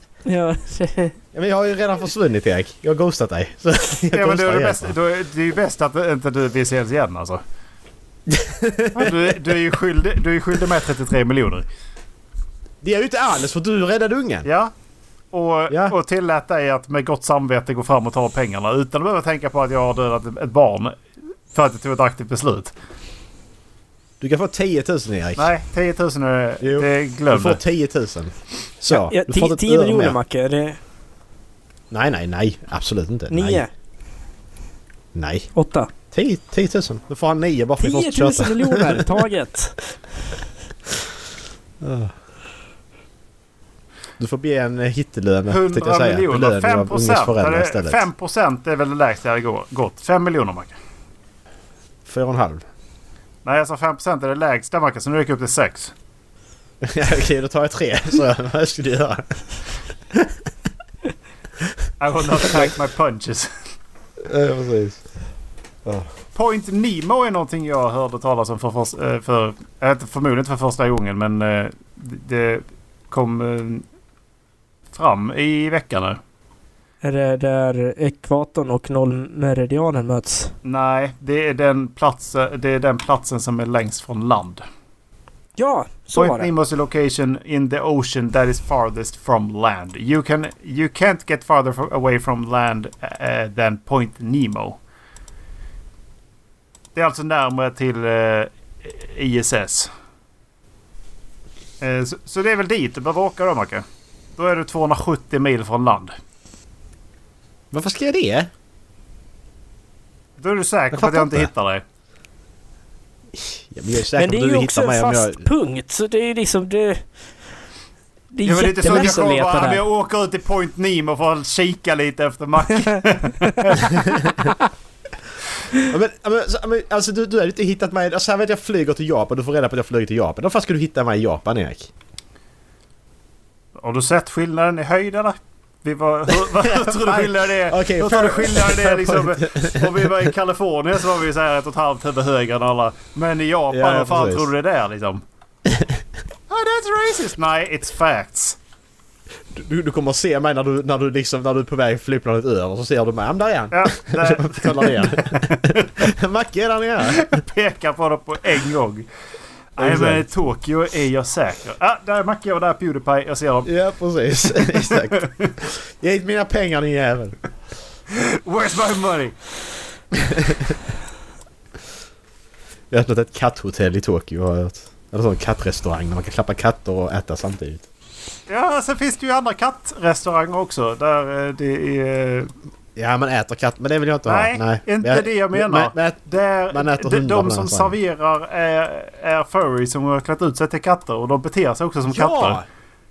Ja, Ja, men jag har ju redan försvunnit Erik. Jag har ghostat dig. Så jag Ja, men ghostar det, är det, igen. bäst, då är, det är ju bäst att inte du vi ses igen alltså. Du, du, är ju skyldig, du är ju skyldig mig 33 miljoner. Det är ju inte alls för du räddade ungen. Ja. Och, Ja. och tillät dig att med gott samvete gå fram och ta pengarna utan att behöva tänka på att jag har dödat ett barn. För att jag tog ett aktivt beslut. Du kan få 10 000 Erik. Nej, 10 000 är Jo. det. Du Glöm får det. typ- 10 000. Så. Ja, ja, du får ti- inte ett 10 öre miljoner mer. Macke, är det Nej, nej, nej. Absolut inte. Nej. 9? nej. 8? 10, 10 000. Då får han 9 bara för att 10 000 vi får köta. miljoner taget! Du får be en eh, hittelön. tänkte jag 100 säga. miljoner. Belöning 5 av ungas procent. föräldrar istället. 5 procent är väl det lägsta jag går- gått. 5 miljoner Macke. 4,5. Nej, jag sa 5 procent är det lägsta Macke. Så nu gick jag upp till 6. Ja, Okej, då tar jag 3. Så vad ska du göra? I will not take my punches. Ja, precis. Point Nemo är någonting jag hörde talas om för, först- eh, för, jag vet inte, förmodligen inte för första gången men eh, det det kom eh, fram i veckan nu. Är det där ekvatorn och nollmeridianen möts? Nej, det är, den platsen, det är den platsen som är längst från land. Ja, så var Point det. Nemo's location in the ocean that is farthest from land. You, can, you can't get farther fro- away from land eh, than Point Nemo. Det är alltså närmare till eh, ISS. Eh, så, så det är väl dit du behöver åka då, Macke? Då är du 270 mil från land. Varför ska jag det? Då är du säker Jag på att fattar jag inte inte. hittar dig. Ja, men jag är säker Men på det att är du ju också hittar en mig om fast jag... punkt, så det är liksom det... Det är Ja, men det är inte så att jag jättelätt att kommer bara, leta "Ah, men där. jag åker ut till Point Nemo för att kika lite efter Macke. Ja, men, ja, men, så- ja, men, alltså du, du har ju inte hittat mig... Alltså här vet jag flyger till Japan. Du får reda på att jag flyger till Japan. Varför ska du hitta mig i Japan Erik? Har du sett skillnaden i höjd eller? Vi var, hur, vad, hur tror du skillnaden är? Okej, hur tror du fair- skillnaden är fair liksom? point. Om vi var i Kalifornien så var vi så här ett och ett halvt huvud högre än alla. Men i Japan, Ja, ja, vad fan precis. tror du det är liksom? Ah, that's racist! Nej, it's facts. Du, du kommer se mig när du, när du liksom, när du är på väg flygplanet över så ser du mig. Ja men där är han! Ja, det Kolla ner. Macke är där nere. pekar på det på en gång. Nej men i Exakt. Tokyo är jag säker. Ah, där är Macke och där är Pewdiepie. Jag ser dem. Ja precis. Exakt. Ge hit mina pengar din jävel. Where's my money? Jag har öppnat ett katthotell i Tokyo har jag hört. Eller sån kattrestaurang där man kan klappa katter och äta samtidigt. Ja, sen finns det ju andra kattrestauranger också. Där eh, det är... Ja man äter katt men det vill jag inte Nej, ha. inte Men- det jag menar. Men, men, Där, Man äter de, hundar de på som den här serverar stranden. är, är furries som har klätt ut sig till katter och de beter sig också som katter.